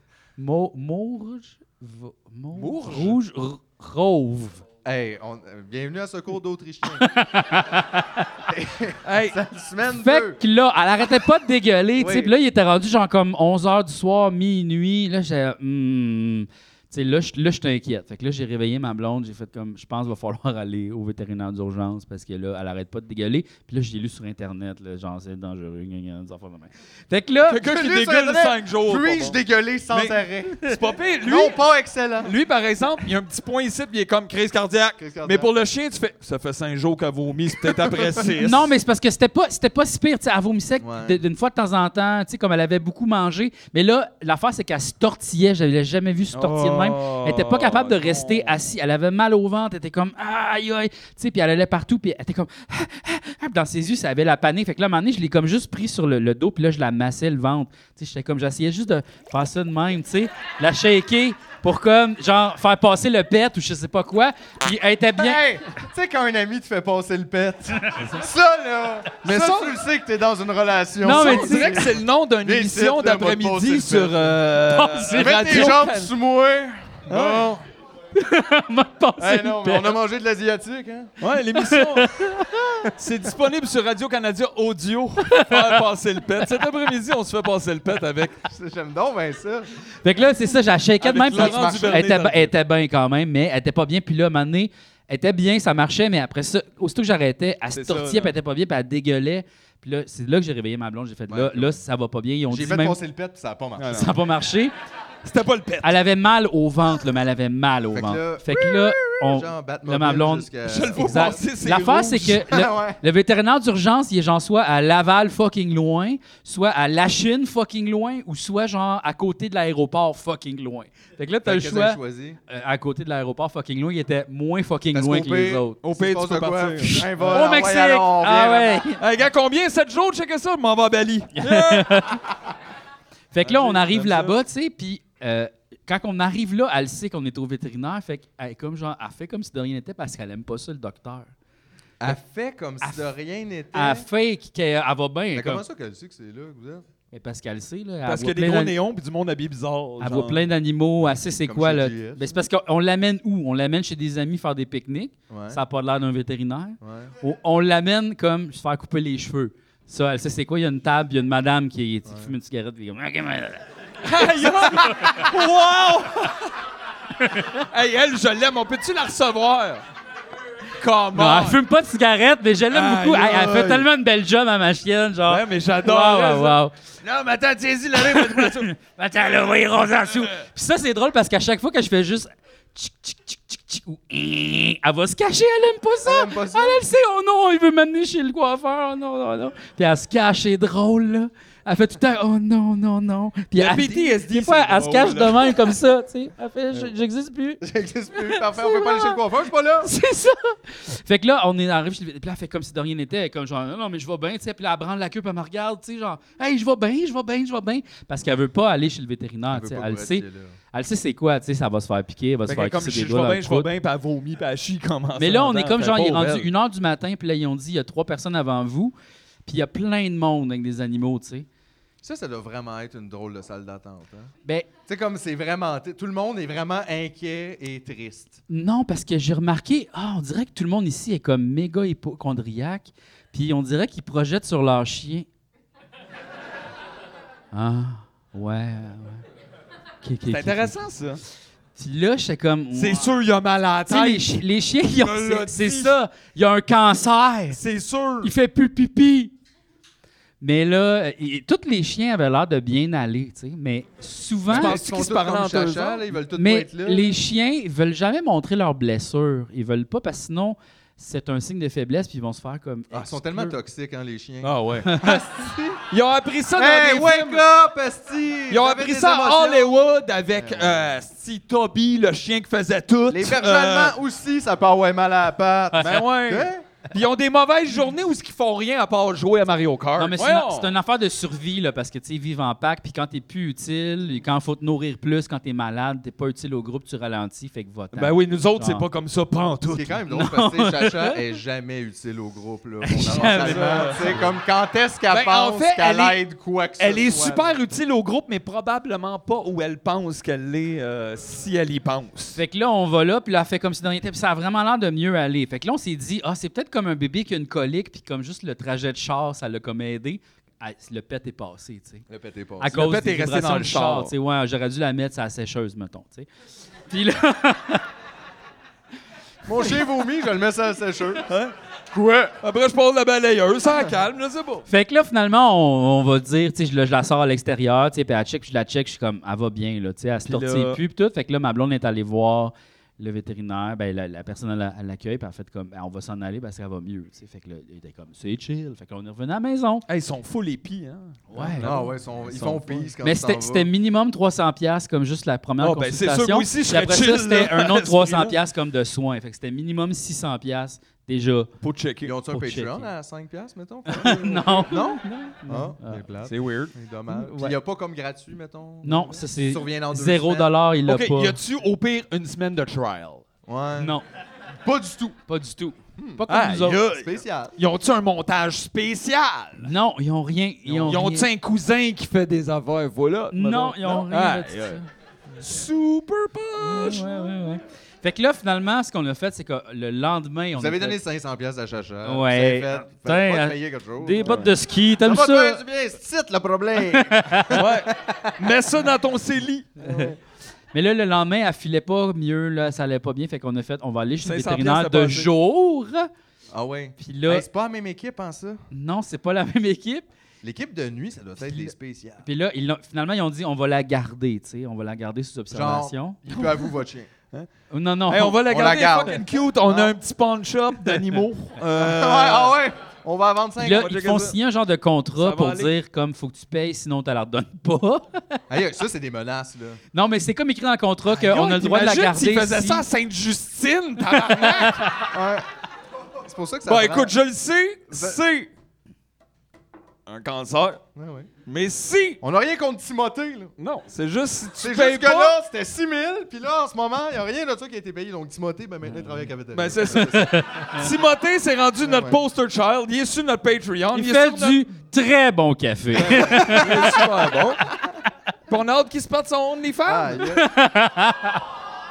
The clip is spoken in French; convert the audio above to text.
Mo- Mourge. vo- mauve, Mourge? Rouge. r- Rauve. Hey, on- euh, bienvenue à ce cours d'Autrichien. Hey, Semaine Fait 2. que là, elle arrêtait pas de dégueuler, tu sais. Oui. Puis là, il était rendu genre comme 11h du soir, minuit. Là, j'ai. hmm. sais, là, je là, je t'inquiète. Fait que là, j'ai réveillé ma blonde, j'ai fait comme, je pense qu'il va falloir aller au vétérinaire d'urgence parce que là, elle arrête pas de dégueuler. Puis là, j'ai lu sur Internet, là, genre, c'est dangereux, gna, gna, des affaires de même. Fait que là, Quelqu'un qui Lui, sur dégueule Internet, cinq Oh, jours. pas Puis-je bon. dégueuler sans Mais- arrêt? C'est pas pire. Lui, Non, pas excellent. lui, par exemple, il y a un petit point ici, puis il est comme crise cardiaque. Crise cardiaque. Mais pour le chien, tu fais ça fait cinq jours qu'elle vomit, c'est peut-être après six. Non, mais c'est parce que c'était pas, c'était pas si pire. tu sais, Elle vomissait Ouais. d- d'une fois de temps en temps, tu sais, comme elle avait beaucoup mangé. Mais là, l'affaire, c'est qu'elle se tortillait. Je l'avais jamais vu se tortiller de même. Elle était pas capable de Oh, rester non. assise. Elle avait mal au ventre. Elle était comme aïe aïe. Tu sais, puis elle allait partout. Puis elle était comme Ah, ah, ah. Puis dans ses yeux, ça avait la panique. Fait que là, à un moment donné, je l'ai comme juste pris sur le, le dos. Puis là, je la massais le ventre. Tu sais, j'étais comme j'essayais juste de faire ça de même. Tu sais, la shaker pour comme genre faire passer le pet ou je sais pas quoi. Puis elle était bien. Hey, tu sais quand un ami te fait passer le pet, ça là, Mais mais ça, ça- tu le sais que t'es dans une relation. Non, Ça, mais On on tu- dirait dirait que c'est le nom d'une Les émission titres, là, moi, de passer le d'après-midi fait. sur euh, Passer- que mets tes Radio jambes Can- Ah. sous moi. Bon. m'a passé Hey, non, le mais pet. on a mangé de l'asiatique, hein? Ouais, l'émission. c'est disponible sur Radio-Canada Audio. Faire passer le pet. Cet après-midi, on se fait passer le pet avec. J'aime donc bien ça. Fait que là, c'est ça, j'achèquais de Avec même. puis Laurent Elle Duvernay était, dans le elle était bien quand même, mais elle était pas bien. Puis là, à un moment donné, elle était bien, ça marchait, mais après ça, aussitôt que j'arrêtais, elle se C'est ça, tortillait, là. puis elle était pas bien, puis elle dégueulait. Puis là, c'est là que j'ai réveillé ma blonde. J'ai fait, Ouais, là, cool. là, ça va pas bien. Ils ont J'ai dit fait même, passer le pet, puis ça n'a pas marché. Ah, non. ça n'a pas marché. C'était pas le pet. Elle avait mal au ventre, là, mais elle avait mal au Fait que ventre. là, fait que là, on... Genre Batman. là, ma blonde, jusqu'à- Je le vois Exact. passer, c'est L'affaire, rouge. c'est que le, Ah, ouais. le vétérinaire d'urgence, il est genre soit à Laval fucking loin, soit à La Chine fucking loin, ou soit genre à côté de l'aéroport fucking loin. Fait que là, t'as Fait le que qu'est-ce que j'ai choix. choisi? Euh, à côté de l'aéroport fucking loin, il était moins fucking Parce loin qu'au que les pire- autres. Au s'il pays, passe tu de peux quoi, partir. un vol, Au on va y Mexique! aller, on ah revient. ouais! Hey, gars, combien? 7 jours, checker ça, je m'en vais à Bali. Yeah! Fait que là, on Ok, arrive j'aime ça. là-bas, tu sais, puis euh, quand on arrive là, elle sait qu'on est au vétérinaire, fait qu'elle est comme genre, elle fait comme si de rien n'était parce qu'elle aime pas ça, le docteur. Elle fait comme si de rien n'était. Elle fake qu'elle elle va bien. Eh. Mais comme- comment ça qu'elle sait que c'est là que vous êtes? Mais parce qu'elle sait, là. elle Parce qu'il y voit a des plein gros d'an- néons puis du monde habillé bizarre. Elle genre. voit plein d'animaux, elle sait c'est Comme quoi. chez Là. JS. Mais c'est parce qu'on l'amène où? On l'amène chez des amis faire des pique-niques. Ouais. Ça n'a pas l'air d'un vétérinaire. Ouais. On, on l'amène comme se faire couper les cheveux. Ça, elle sait c'est quoi. Il y a une table, il y a une madame qui qui fume une cigarette. puis elle est comme, Ok, Aïe, aïe. wow! hey, elle, je l'aime. On peut-tu la recevoir? Comment? Non, elle fume pas de cigarette, mais je l'aime Aïe, beaucoup. Elle, elle fait aïe. tellement une belle job à ma chienne, genre. Ouais, mais Wow, j'adore. wow, wow. Non, mais attends, tiens-y, le rire, va te- Attends, là, oui, rose en dessous. Euh. Puis ça, c'est drôle parce qu'à chaque fois que je fais juste tchic, tchic, tchic, tchic, tchic, ou Hein elle va se cacher, elle aime pas ça. Elle aime pas ça. elle le sait, oh non, il veut m'amener chez le coiffeur, oh non, non, non. Puis elle se cache, c'est drôle, là. Elle fait tout le temps, oh non, non, non. Puis Le elle, PTSD, des fois, c'est elle se drôle, cache là. de même comme ça, tu sais. Elle fait, Je- j'existe plus. J'existe plus. Parfait, on peut pas aller chez le coiffeur, je suis pas là. C'est ça. Fait que là, on est arrivé, puis là, elle fait comme si de rien n'était. Elle est Comme genre, non, non, mais je vais bien, tu sais. Puis là, elle branle la queue, puis elle me regarde, tu sais, genre, hey, je vais bien, je vais bien, je vais bien. Parce qu'elle veut pas aller chez le Ah, vétérinaire, tu sais. Elle le sait. Elle sait c'est quoi, tu sais, ça va se faire piquer, elle va Fait se que faire comme je pisser je des vais doigts dans bien, le je vais croûte. bien, puis elle vomit, puis elle chie, comment ça? Mais là, on est comme genre, il est rendu une 1h du matin, puis là, ils ont dit, il y a trois personnes avant vous, puis il y a plein de monde avec des animaux, tu sais. Ça, ça doit vraiment être une drôle de salle d'attente. Hein? Ben, Tu sais, comme c'est vraiment. t- Tout le monde est vraiment inquiet et triste. non, parce que j'ai remarqué, ah, on dirait que tout le monde ici est comme méga hypochondriaque, puis on dirait qu'ils projettent sur leur chien. Ah, ouais, ouais. Ok, ok, ok. C'est intéressant, ça. Puis là, j'étais comme. C'est wow. sûr, il a mal à la Tu sais, les, tête. chi- les chiens, ils ont. Je l'ai c'est- C'est dit. ça, il y a un cancer. C'est sûr. Il fait plus pipi. Mais là, euh, et- tous les chiens avaient l'air de bien aller, tu sais. Mais souvent, Je pense- Ils Penses-tu sont qu'ils se tous parlent comme entre eux chacha, autres? là, Ils veulent tous pas mais être là. les chiens ils veulent jamais montrer leurs blessures. Ils veulent pas parce que sinon, c'est un signe de faiblesse puis ils vont se faire comme. Ah, ils sont tellement toxiques, hein, les chiens. Ah ouais. Ils ont appris ça dans hey, des wake films. up, Asti! Ils ont Vous avez appris des ça à émotions. Hollywood avec euh, Steve Toby, le chien qui faisait tout. Les bergers Euh, allemands aussi, ça peut avoir mal à la patte. Ben ouais. Hein? Puis ils ont des mauvaises journées où ils font rien à part jouer à Mario Kart. Non, mais c'est Voyons. une- c'est une affaire de survie, là, parce que, tu sais, ils vivent en pack, puis quand t'es plus utile, et quand faut te nourrir plus, quand t'es malade, t'es pas utile au groupe, tu ralentis, fait que va Ben oui, nous autres, c'est Genre. pas comme ça, pas en Ce tout. qui est quand même drôle, parce que Chacha est jamais utile au groupe. Là, Jamais. C'est comme quand est-ce Ben, qu'elle en pense fait, qu'elle elle est- aide quoi que ce Elle est soit, super utile au groupe, mais probablement pas où elle pense qu'elle l'est euh, si elle y pense. Fait que là, on va là, puis là, elle fait comme si de rien n'était, puis ça a vraiment l'air de mieux aller. Fait que là, on s'est dit, ah, c'est peut-être comme un bébé qui a une colique, puis comme juste le trajet de char, ça l'a comme aidé. elle- le pet est passé, tu sais. Le pet est passé. À cause le pet des est resté vibrations dans le du char. tu sais, ouais, j'aurais dû la mettre sur la sécheuse, mettons, tu sais. Puis là, Mon chien vomit, je le mets sur la sécheuse. Quoi? Après, je passe la balayeuse, ça calme, là, c'est bon. fait que là, finalement, on, on va dire, tu sais, je, la- je la sors à l'extérieur, tu sais, puis elle check, puis je la check, je suis comme, elle va bien, là, tu sais, elle se Puis là- tortille plus, puis tout. Fait que là, ma blonde est allée voir le vétérinaire, ben, la, la personne à la- à l'accueil, puis elle a fait comme, Ben, on va s'en aller parce qu'elle va mieux, tu sais. Fait que là, il était comme, c'est chill. Fait qu'on est revenu à la maison. Hey, ils sont full épis, hein? Ouais. Ah ouais, ils, sont- ils sont font fous. pisse quand Mais tu t'en c'était vas. c'était minimum 300 pièces comme juste la première Oh, ben, c'est sûr, consultation. moi aussi, je Puis serais après chill, ça, c'était là, un à autre ce 300 prix-là. pièces comme de soins. Fait que c'était minimum 600 pièces déjà. Pour checker. Ils ont-tu un Pour Patreon checker. à 5$, piastres, mettons? Non. Non? Non. Ah, c'est plate. C'est weird. C'est dommage. Puis Ouais. Il n'y a pas comme gratuit, mettons? Non, ça c'est Tu reviens dans deux 0 semaines. dollar, il l'a OK, pas. y a-tu au pire une semaine de trial? Ouais. Non, Pas du tout. pas du tout. Pas comme Ah, nous autres. y a- Spécial. Ils ont-tu un montage spécial? Non, ils ont rien, ils ont Ils ont-tu rien. un cousin qui fait des affaires, voilà? Non, ils ont rien. de tout ça. Super poche! Ouais, ouais, ouais. Fait que là finalement, ce qu'on a fait, c'est que le lendemain, on Vous avez était- donné 500$ piastres à Chacha. Ouais. Vous avez fait, vous Putain, faites pas hein. de payer quelque chose. des bottes de ski, Ça t'aimes va ça? te faire du bien, c'est titre le problème. ouais. Mets ça dans ton CELI. Mais là, le lendemain, elle filait pas mieux, là, ça allait pas bien. Fait qu'on a fait, on va aller chez le 500 vétérinaire piastres, c'est de pas assez. jour. ah ouais. Puis là, Hey, c'est pas la même équipe, hein, ça? non, c'est pas la même équipe. L'équipe de nuit, ça doit être des spéciales. Puis là, ils l'ont- finalement, ils ont dit, on va la garder, tu sais, on va la garder sous observation. Il peut avouer votre chien. Oh, Non, non. Hey, on va la On la garder garde. fucking cute. On a Ah. un petit pawn shop d'animaux. Euh, Ah ouais, ah ouais. On va à 25. Puis là, on va ils checker font ça. signer un genre de Ça contrat va pour aller. dire, comme, faut que tu payes, sinon tu la redonnes pas. Aïe, ça, c'est des menaces, là. non, mais c'est comme écrit dans le contrat Aïe, qu'on a le droit de la t'imagines garder. S'ils faisaient si- ça à Sainte-Justine, tabarnak! Ouais. C'est pour ça que ça. bon, prend- écoute, je le sais, Ça- c'est un cancer. Ouais, ouais. Mais si! On n'a rien contre Timothée, là. Non, c'est juste si tu C'est payes juste que pas... là, c'était 6 000, puis là, en ce moment, il n'y a rien de ça qui a été payé. Donc, Timothée, ben, maintenant, il travaille avec la Ben, vétérinaire. c'est ça. Timothée s'est rendu notre ouais. poster child. Il est sur notre Patreon. Il est fait sur notre- du très bon café. Ben, Il est super bon. Puis on a hâte qu'il se parte son Ah, OnlyFans. yeah.